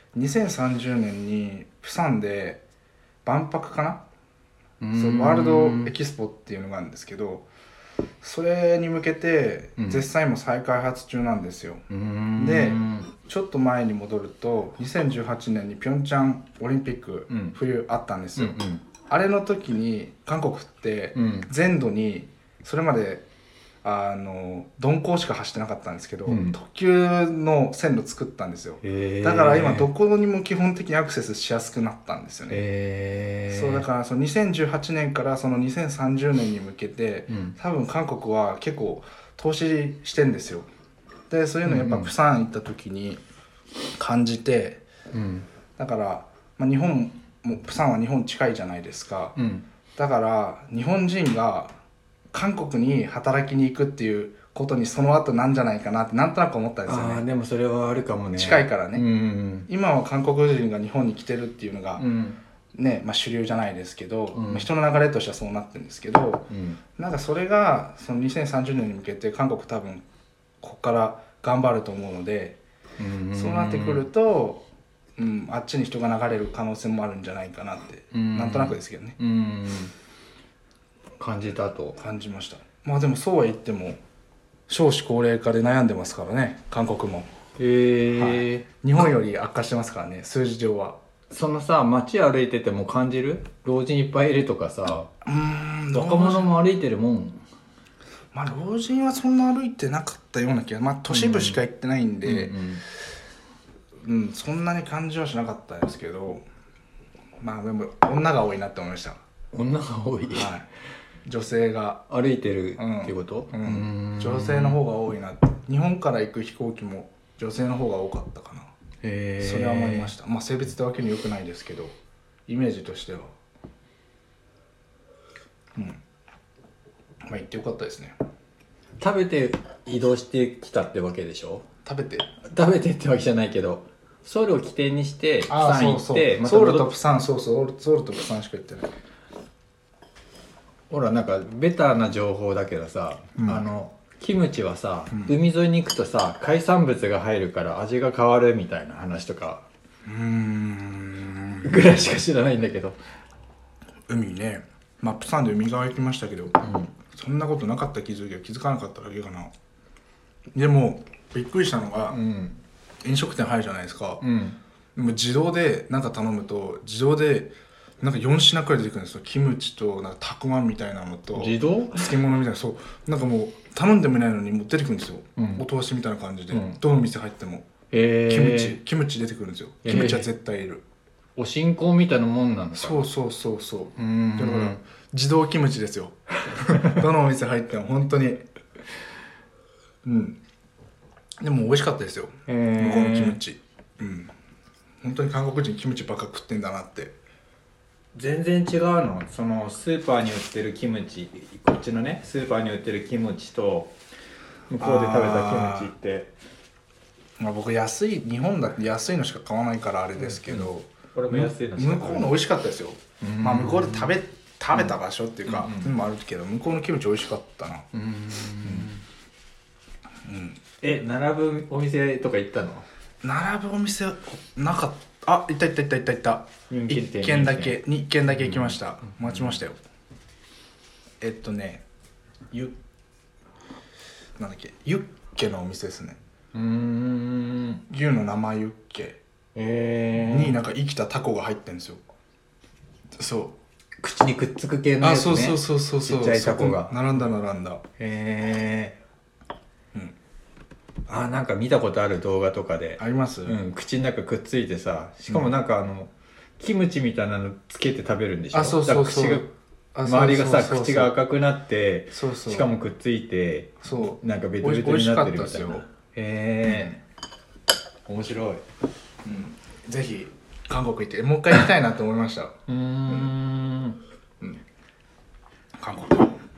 2030年にプサンで万博かなそのワールドエキスポっていうのがあるんですけどそれに向けてうん絶賛今再開発中なんですよ、ででちょっと前に戻ると2018年にピョンチャンオリンピックうん冬あったんですうんよ、あれの時に韓国ってうん全土にそれまであの鈍行しか走ってなかったんですけど、うん特急の線路作ったんですようんだから今どこにも基本的にアクセスしやすくなったんですよね、えーそうだからその2018年からその2030年に向けてうん多分韓国は結構投資してんですよでそういうのやっぱうんうんプサン行った時に感じてうんだから、まあ、日本もプサンは日本近いじゃないですかうんだから日本人が韓国に働きに行くっていうことにその後なんじゃないかなってなんとなく思ったんですよああねでもそれはあるかもね近いからねうん今は韓国人が日本に来てるっていうのがうんうんね、まあ、主流じゃないですけど、うんまあ人の流れとしてはそうなってるんですけどうんなんかそれがその2030年に向けて韓国多分ここから頑張ると思うので、うんそうなってくると、うん、あっちに人が流れる可能性もあるんじゃないかなって、うんなんとなくですけどねうん感じたと感じましたまあでもそうは言っても少子高齢化で悩んでますからね韓国もへえ日本より悪化してますからね数字上はそのさ街歩いてても感じる老人いっぱいいるとかさうーん若者も歩いてるもんまあ老人はそんな歩いてなかったような気がまあ都市部しか行ってないんで、うんうん、そんなに感じはしなかったんですけどまあでも女が多いなって思いました、はうん女が多いい、女性が、歩いてるっていうことううんん女性の方が多いなって日本から行く飛行機も女性の方が多かったかな、へーそれは思いましたまあ性別ってわけによくないですけどイメージとしてはうんまあ行ってよかったですね食べて移動してきたってわけでしょ食べて食べてってわけじゃないけどソウルを起点にしてプああサンそうそ行っう、てまたソウル戻とっプサンそうそうソウルとプサンしか行ってないほらなんかベターな情報だけどさ、うんあのキムチはさ、うん海沿いに行くとさ海産物が入るから味が変わるみたいな話とかうーんぐらいしか知らないんだけど、海ねまあプサンで海側行きましたけどうん、そんなことなかった気づきは気づかなかっただけかなでもびっくりしたのが、うん飲食店入るじゃないですか、うんでも自動で何か頼むと自動でなんか4品くらい出てくるんですよキムチとなんかたくあんみたいなのと自動漬物みたいなそうなんかもう頼んでもいないのにもう出てくるんですよ、うんお通しみたいな感じで、うんどの店入ってもえー、キムチ、キムチ出てくるんですよえーキムチは絶対いる、お信仰みたいなもんなんだそうそうそうそううーんだから自動キムチです よどのお店入っても本当にうんでも美味しかったですよえ向こうのキムー、チうん本当に韓国人キムチばっか食ってんだなって全然違うのそのスーパーに売ってるキムチこっちのねスーパーに売ってるキムチと向こうで食べたキムチってまあ僕安い日本だって安いのしか買わないからあれですけど、これも安いのしか向こうの美味しかったですよ、うんまあ向こうで食べ食べた場所っていうか、うんうんそういうのもあるけど向こうのキムチ美味しかったなうーんえ並ぶお店とか行ったの並ぶお店なかったあ行った行った行った行った行った人気店1軒だけ2軒だけ行きました、待ちましたよえっとねゆなんだっけユッケのお店ですねうーん牛の生ユッケえー、になんか生きたタコが入ってるんですよそ口にくっつく系う、のやあつ、ね、そうそうそうそうそうちっちゃいタコがそこ並んだ並んだへえうんあなんか見たことある動画とかであ、ります、うん、口の中くっついてさしかもなんかあの、キムチみたいなのつけて食べるんでしょあそうそうそうだからあ口が周りがさそうそうそう口が赤くなってそうそうしかもくっついてそうなんかベトベト美味になってるみしたいかなったへですよえ、面白いぜひ韓国行ってもう一回行きたいなと思いましたうーん韓